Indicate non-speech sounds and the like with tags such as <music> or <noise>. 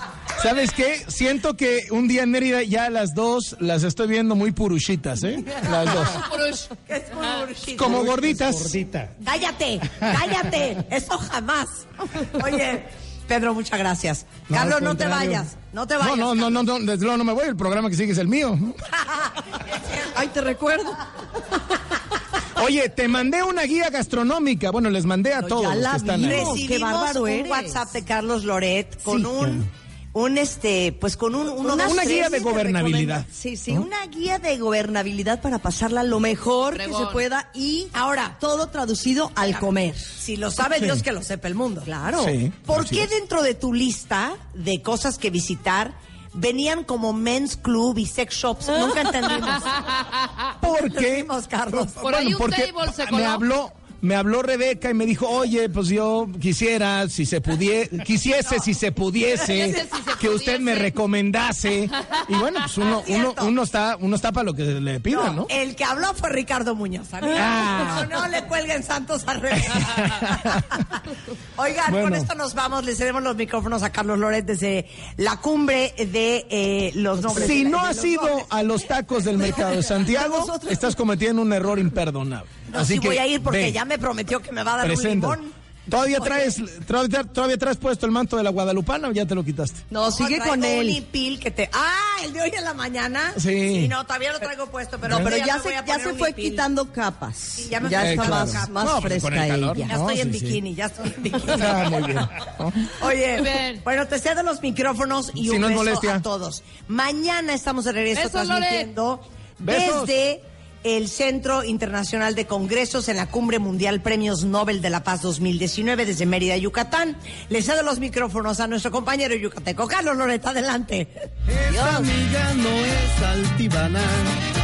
¿Sabes qué? Siento que un día en Mérida ya las dos las estoy viendo muy purushitas, ¿eh? Las dos. Purush. Que es muy urgido. Como gorditas. Gordita. Ah, Cállate, cállate, eso jamás. Oye, Pedro, muchas gracias. No, Carlos, al no te contrario. vayas, no te No, vayas. no, no, no, no, desde luego no me voy, el programa que sigue es <laughs> el mío. Ay, te recuerdo. Oye, te mandé una guía gastronómica. Bueno, les mandé a todos ya los la que están vi. ahí. Reci- Recibimos qué bárbaro un eres. WhatsApp de Carlos Loret con un, un este, pues con un, uno, Una dos, tres. guía de gobernabilidad. Sí, sí, una guía de gobernabilidad para pasarla lo mejor que Fregón. se pueda y ahora todo traducido al comer. Si lo sabe Dios que lo sepa el mundo. Claro. Sí. ¿Por así qué es. dentro de tu lista de cosas que visitar venían como men's club y sex shops? Nunca entendimos. <laughs> ¿Por qué? Entendimos, Carlos. Por ahí un table se coló. me habló, me habló Rebeca y me dijo, oye, pues yo quisiera, si <laughs> se pudiese, quisiese, si se pudiese, Quisiese, si se que usted me pudiese. recomendase. Y bueno, pues <laughs> uno, uno, Cierto. uno está, uno está para lo que le pidan, ¿no? El que habló fue Ricardo Muñoz. amigo. Ah. No, no le cuelguen santos al <laughs> revés. Oigan, con Bueno. esto nos vamos. Le cedemos los micrófonos a Carlos Loret desde la cumbre de eh, los nobles. de Si la- no de has los ido nobles. a los tacos del mercado <laughs> de Santiago, Nosotros. estás cometiendo un error imperdonable. No, Así sí que voy a ir porque ve, ya me prometió que me va a dar presenta. un limón. Todavía traes, todavía, todavía traes puesto el manto de la Guadalupana o ya te lo quitaste. No, sigue traigo con un él. hipil que te... Ah, el de hoy en la mañana. Sí. no, todavía lo traigo puesto, pero, No, pero ya, me se, voy a ya poner se un fue hipil. quitando capas. ya Ya, me fui está quitando más, capas. más No, pues, con el fresca calor, Ya ella. No, estoy en sí, sí. bikini, ya estoy en bikini. <laughs> Ah, muy bien. ¿no? Oye, Muy bien. bueno, te cedo los micrófonos y Si un no es beso molestia. a todos. Mañana estamos de regreso Besos, Loret. transmitiendo Besos. desde el Centro Internacional de Congresos en la Cumbre Mundial Premios Nobel de la Paz 2019 desde Mérida, Yucatán. Les cedo los micrófonos a nuestro compañero yucateco, Carlos Loreta, adelante. amiga no es altivana.